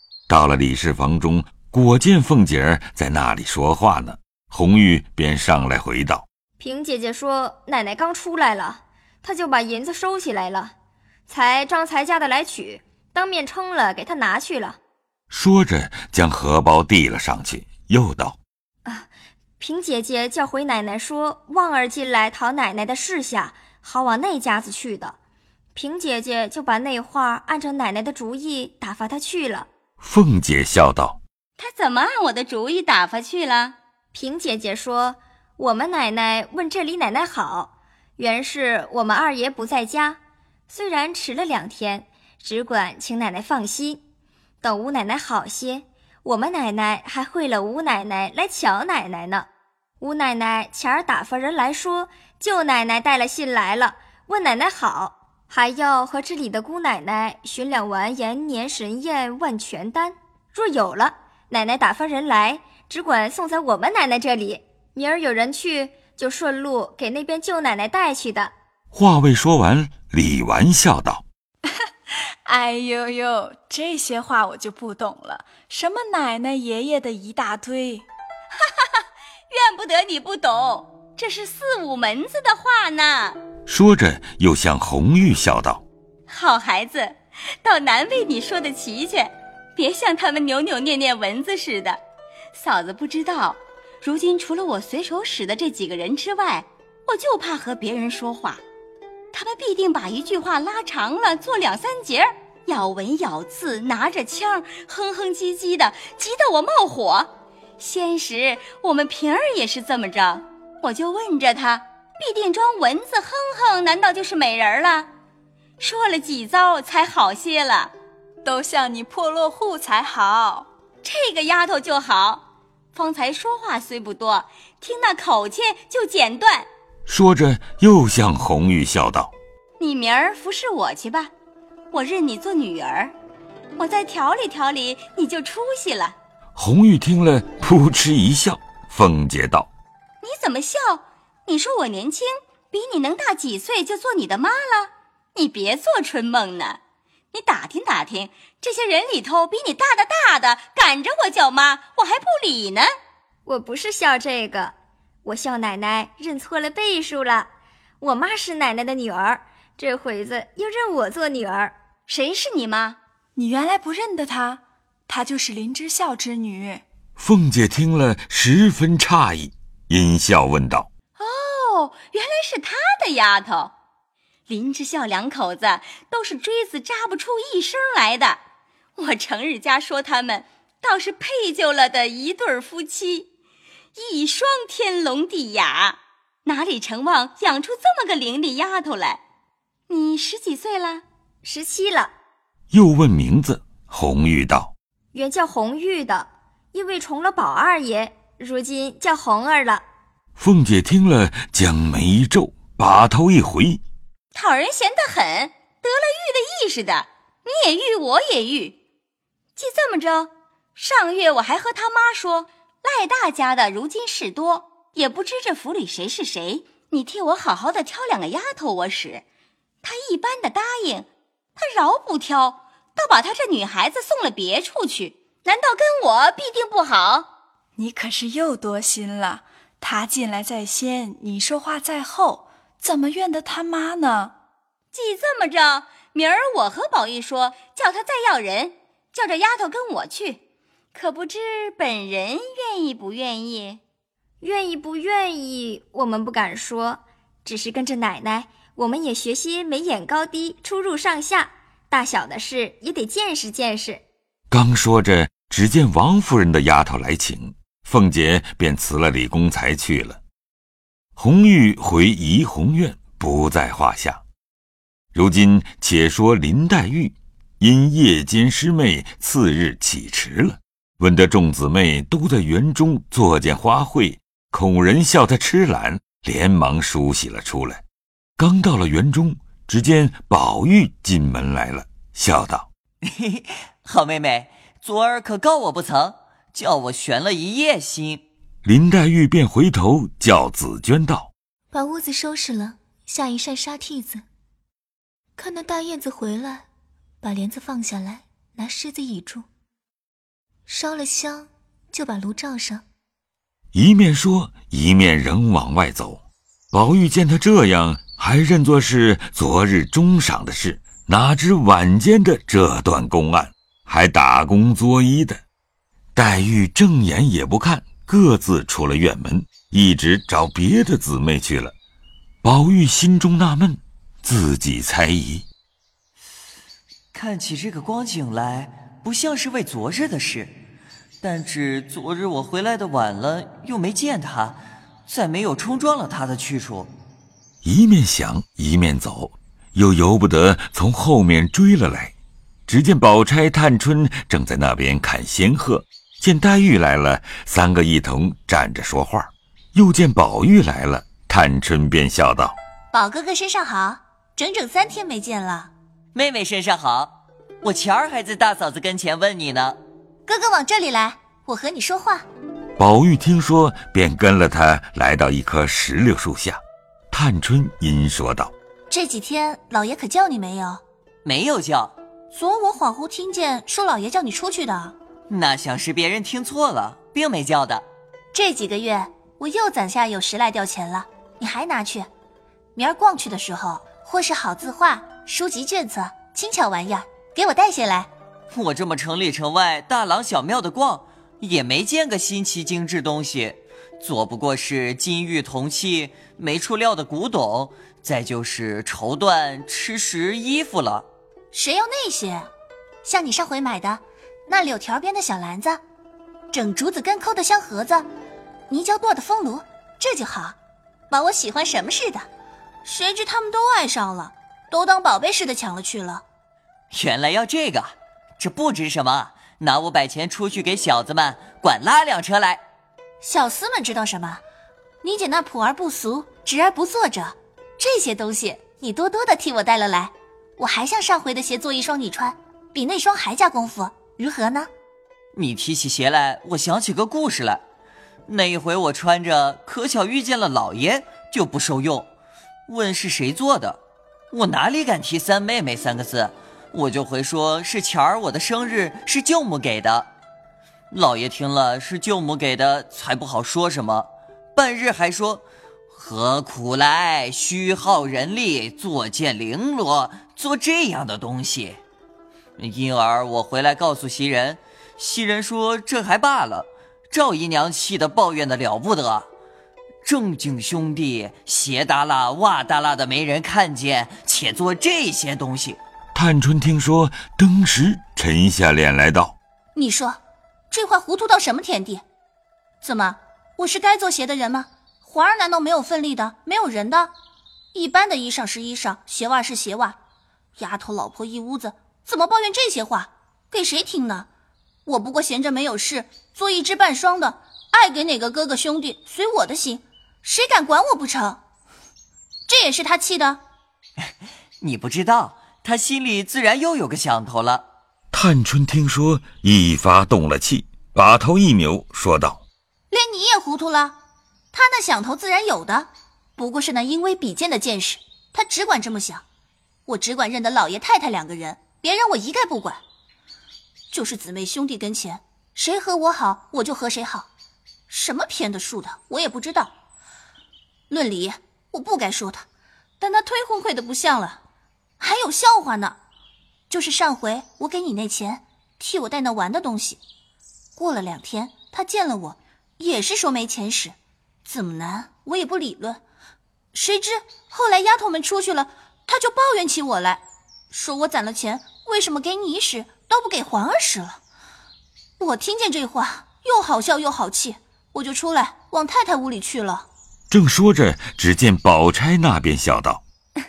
到了李氏房中，果见凤姐儿在那里说话呢。红玉便上来回道：“平姐姐说奶奶刚出来了，她就把银子收起来了。才张才家的来取，当面称了，给她拿去了。”说着，将荷包递了上去，又道：“啊，平姐姐叫回奶奶说，旺儿进来讨奶奶的事下，好往那家子去的。平姐姐就把那话按照奶奶的主意打发他去了。”凤姐笑道：“她怎么按我的主意打发去了？”平姐姐说：“我们奶奶问这里奶奶好，原是我们二爷不在家，虽然迟了两天，只管请奶奶放心。”等吴奶奶好些，我们奶奶还会了吴奶奶来瞧奶奶呢。吴奶奶前儿打发人来说，舅奶奶带了信来了，问奶奶好，还要和这里的姑奶奶寻两丸延年神验万全丹。若有了，奶奶打发人来，只管送在我们奶奶这里。明儿有人去，就顺路给那边舅奶奶带去的。话未说完，李纨笑道。哎呦呦，这些话我就不懂了。什么奶奶爷爷的一大堆，哈哈哈！怨不得你不懂，这是四五门子的话呢。说着，又向红玉笑道：“好孩子，倒难为你说的齐全，别像他们扭扭捏捏蚊子似的。嫂子不知道，如今除了我随手使的这几个人之外，我就怕和别人说话。”他们必定把一句话拉长了，做两三节，咬文咬字，拿着枪，哼哼唧唧的，急得我冒火。先时我们平儿也是这么着，我就问着他，必定装蚊子哼哼，难道就是美人了？说了几遭才好些了，都像你破落户才好。这个丫头就好，方才说话虽不多，听那口气就剪断。说着，又向红玉笑道：“你明儿服侍我去吧，我认你做女儿，我再调理调理，你就出息了。”红玉听了，扑哧一笑。凤姐道：“你怎么笑？你说我年轻，比你能大几岁就做你的妈了？你别做春梦呢！你打听打听，这些人里头比你大的大的赶着我叫妈，我还不理呢。我不是笑这个。”我笑奶奶认错了辈数了，我妈是奶奶的女儿，这回子又认我做女儿。谁是你妈？你原来不认得她，她就是林之孝之女。凤姐听了十分诧异，阴笑问道：“哦，原来是她的丫头。林之孝两口子都是锥子扎不出一声来的，我成日家说他们倒是配就了的一对夫妻。”一双天聋地哑，哪里成望养出这么个伶俐丫头来？你十几岁了？十七了。又问名字，红玉道：“原叫红玉的，因为重了宝二爷，如今叫红儿了。”凤姐听了，将眉一皱，把头一回：“讨人嫌得很，得了玉的意似的，你也玉，我也玉。既这么着，上月我还和他妈说。”赖大家的如今事多，也不知这府里谁是谁。你替我好好的挑两个丫头我使，他一般的答应，他饶不挑，倒把他这女孩子送了别处去。难道跟我必定不好？你可是又多心了。他进来在先，你说话在后，怎么怨得他妈呢？既这么着，明儿我和宝玉说，叫他再要人，叫这丫头跟我去。可不知本人愿意不愿意？愿意不愿意？我们不敢说，只是跟着奶奶，我们也学些眉眼高低、出入上下，大小的事也得见识见识。刚说着，只见王夫人的丫头来请，凤姐便辞了李公才去了。红玉回怡红院不在话下。如今且说林黛玉，因夜间师妹次日起迟了。闻得众姊妹都在园中作件花卉，孔人笑他痴懒，连忙梳洗了出来。刚到了园中，只见宝玉进门来了，笑道：“嘿嘿，好妹妹，昨儿可告我不曾，叫我悬了一夜心。”林黛玉便回头叫紫娟道：“把屋子收拾了，下一扇纱屉子。”看那大燕子回来，把帘子放下来，拿狮子倚住，烧了香，就把炉罩上。一面说，一面仍往外走。宝玉见他这样，还认作是昨日中赏的事，哪知晚间的这段公案，还打工作揖的。黛玉正眼也不看，各自出了院门，一直找别的姊妹去了。宝玉心中纳闷，自己猜疑。看起这个光景来，不像是为昨日的事。但只昨日我回来的晚了，又没见他，再没有冲撞了他的去处。一面想，一面走，又由不得从后面追了来。只见宝钗、探春正在那边看仙鹤，见黛玉来了，三个一同站着说话。又见宝玉来了，探春便笑道：“宝哥哥身上好，整整三天没见了。妹妹身上好，我前儿还在大嫂子跟前问你呢。”哥哥往这里来，我和你说话。宝玉听说，便跟了他来到一棵石榴树下。探春因说道：“这几天老爷可叫你没有？没有叫。昨我恍惚听见说老爷叫你出去的。那想是别人听错了，并没叫的。这几个月我又攒下有十来吊钱了，你还拿去。明儿逛去的时候，或是好字画、书籍卷册、轻巧玩意儿，给我带些来。”我这么城里城外大廊小庙的逛，也没见个新奇精致东西，左不过是金玉铜器、没处料的古董，再就是绸缎、吃食、衣服了。谁要那些？像你上回买的那柳条编的小篮子，整竹子根抠的香盒子，泥胶垛的风炉，这就好，把我喜欢什么似的。谁知他们都爱上了，都当宝贝似的抢了去了。原来要这个。这不值什么，拿五百钱出去给小子们管拉辆车来。小厮们知道什么？你姐那朴而不俗、直而不做者，这些东西你多多的替我带了来。我还像上回的鞋做一双你穿，比那双还加功夫，如何呢？你提起鞋来，我想起个故事来。那一回我穿着，可巧遇见了老爷，就不受用。问是谁做的，我哪里敢提三妹妹三个字？我就回说是前儿我的生日是舅母给的，老爷听了是舅母给的，才不好说什么。半日还说何苦来虚耗人力作件绫罗做这样的东西，因而我回来告诉袭人，袭人说这还罢了，赵姨娘气得抱怨的了不得，正经兄弟鞋耷拉袜耷拉的没人看见，且做这些东西。探春听说，登时沉下脸来道：“你说，这话糊涂到什么田地？怎么，我是该做鞋的人吗？环儿难道没有份力的，没有人的？一般的衣裳是衣裳，鞋袜是鞋袜。丫头老婆一屋子，怎么抱怨这些话？给谁听呢？我不过闲着没有事，做一只半双的，爱给哪个哥哥兄弟随我的心，谁敢管我不成？这也是他气的。你不知道。”他心里自然又有个想头了。探春听说，一发动了气，把头一扭，说道：“连你也糊涂了？他那想头自然有的，不过是那因微比肩的见识，他只管这么想。我只管认得老爷太太两个人，别人我一概不管。就是姊妹兄弟跟前，谁和我好，我就和谁好。什么偏的竖的，我也不知道。论理，我不该说他，但他忒昏聩的不像了。”还有笑话呢，就是上回我给你那钱，替我带那玩的东西，过了两天，他见了我，也是说没钱使，怎么难我也不理论。谁知后来丫头们出去了，他就抱怨起我来，说我攒了钱，为什么给你使，倒不给环儿使了？我听见这话，又好笑又好气，我就出来往太太屋里去了。正说着，只见宝钗那边笑道。